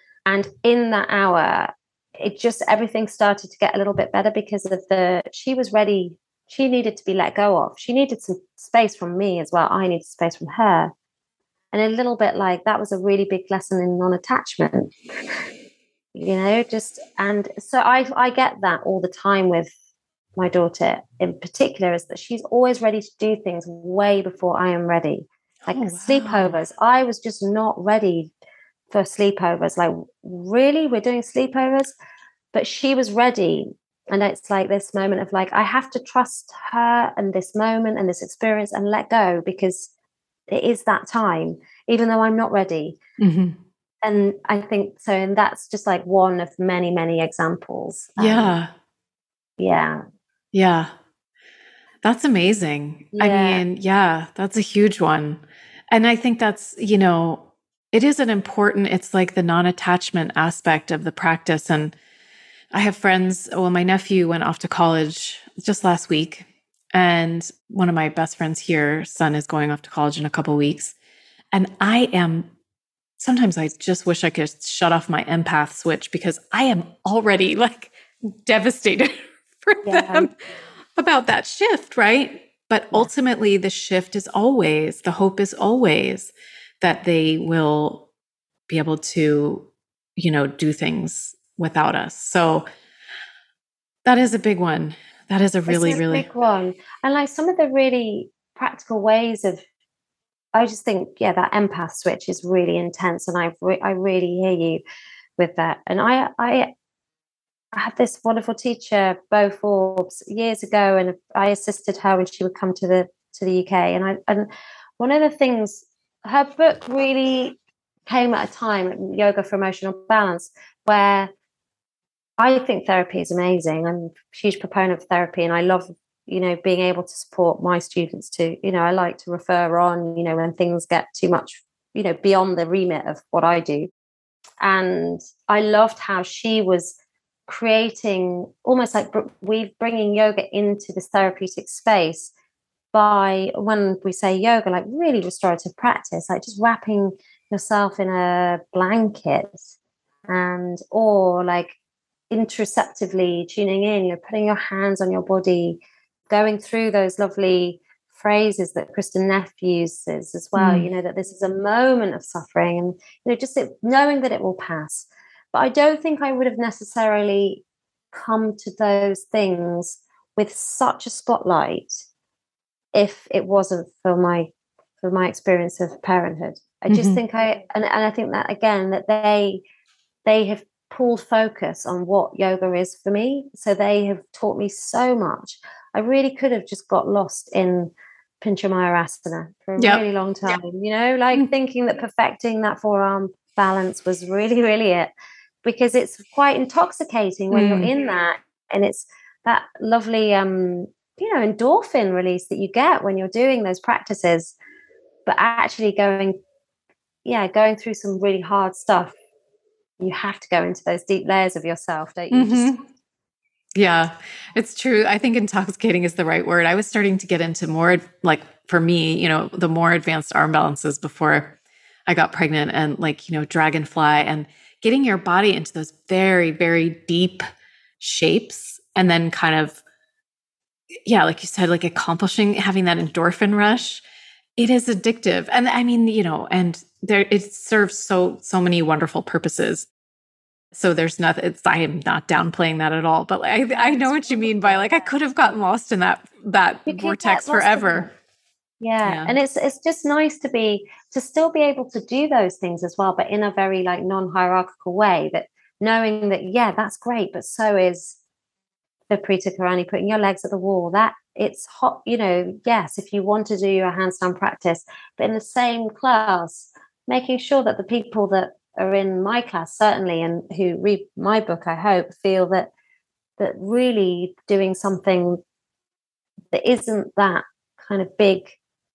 and in that hour, it just everything started to get a little bit better because of the she was ready. She needed to be let go of. She needed some space from me as well. I needed space from her. And a little bit like that was a really big lesson in non attachment you know just and so i i get that all the time with my daughter in particular is that she's always ready to do things way before i am ready like oh, wow. sleepovers i was just not ready for sleepovers like really we're doing sleepovers but she was ready and it's like this moment of like i have to trust her and this moment and this experience and let go because it is that time even though i'm not ready mm-hmm and I think so. And that's just like one of many, many examples. Um, yeah. Yeah. Yeah. That's amazing. Yeah. I mean, yeah, that's a huge one. And I think that's, you know, it is an important, it's like the non attachment aspect of the practice. And I have friends, well, my nephew went off to college just last week. And one of my best friends here, son, is going off to college in a couple weeks. And I am sometimes I just wish I could shut off my empath switch because I am already like devastated for yeah. them about that shift, right? But ultimately, the shift is always, the hope is always that they will be able to, you know, do things without us. So that is a big one. That is a really, a really big one. And like some of the really practical ways of I just think, yeah, that empath switch is really intense, and I re- I really hear you with that. And I I I had this wonderful teacher, Bo Forbes, years ago, and I assisted her when she would come to the to the UK. And I and one of the things, her book really came at a time, Yoga for Emotional Balance, where I think therapy is amazing. I'm a huge proponent of therapy, and I love you know being able to support my students to you know i like to refer on you know when things get too much you know beyond the remit of what i do and i loved how she was creating almost like we're bringing yoga into this therapeutic space by when we say yoga like really restorative practice like just wrapping yourself in a blanket and or like interoceptively tuning in you're putting your hands on your body going through those lovely phrases that Kristin Neff uses as well, mm. you know, that this is a moment of suffering and, you know, just it, knowing that it will pass. but I don't think I would have necessarily come to those things with such a spotlight if it wasn't for my for my experience of parenthood. I just mm-hmm. think I and, and I think that again that they they have pulled focus on what yoga is for me. So they have taught me so much. I really could have just got lost in Pincha Mayurasana for a yep. really long time, yep. you know, like mm. thinking that perfecting that forearm balance was really, really it. Because it's quite intoxicating when mm. you're in that and it's that lovely um, you know, endorphin release that you get when you're doing those practices. But actually going, yeah, going through some really hard stuff, you have to go into those deep layers of yourself, don't you? Mm-hmm. Just, yeah, it's true. I think intoxicating is the right word. I was starting to get into more like for me, you know, the more advanced arm balances before I got pregnant and like, you know, dragonfly and getting your body into those very, very deep shapes and then kind of, yeah, like you said, like accomplishing having that endorphin rush. It is addictive. And I mean, you know, and there it serves so so many wonderful purposes so there's nothing it's i am not downplaying that at all but i i know what you mean by like i could have gotten lost in that that vortex forever yeah. yeah. and it's it's just nice to be to still be able to do those things as well but in a very like non-hierarchical way that knowing that yeah that's great but so is Viparita Karani putting your legs at the wall that it's hot you know yes if you want to do your handstand practice but in the same class making sure that the people that are in my class certainly and who read my book i hope feel that that really doing something that isn't that kind of big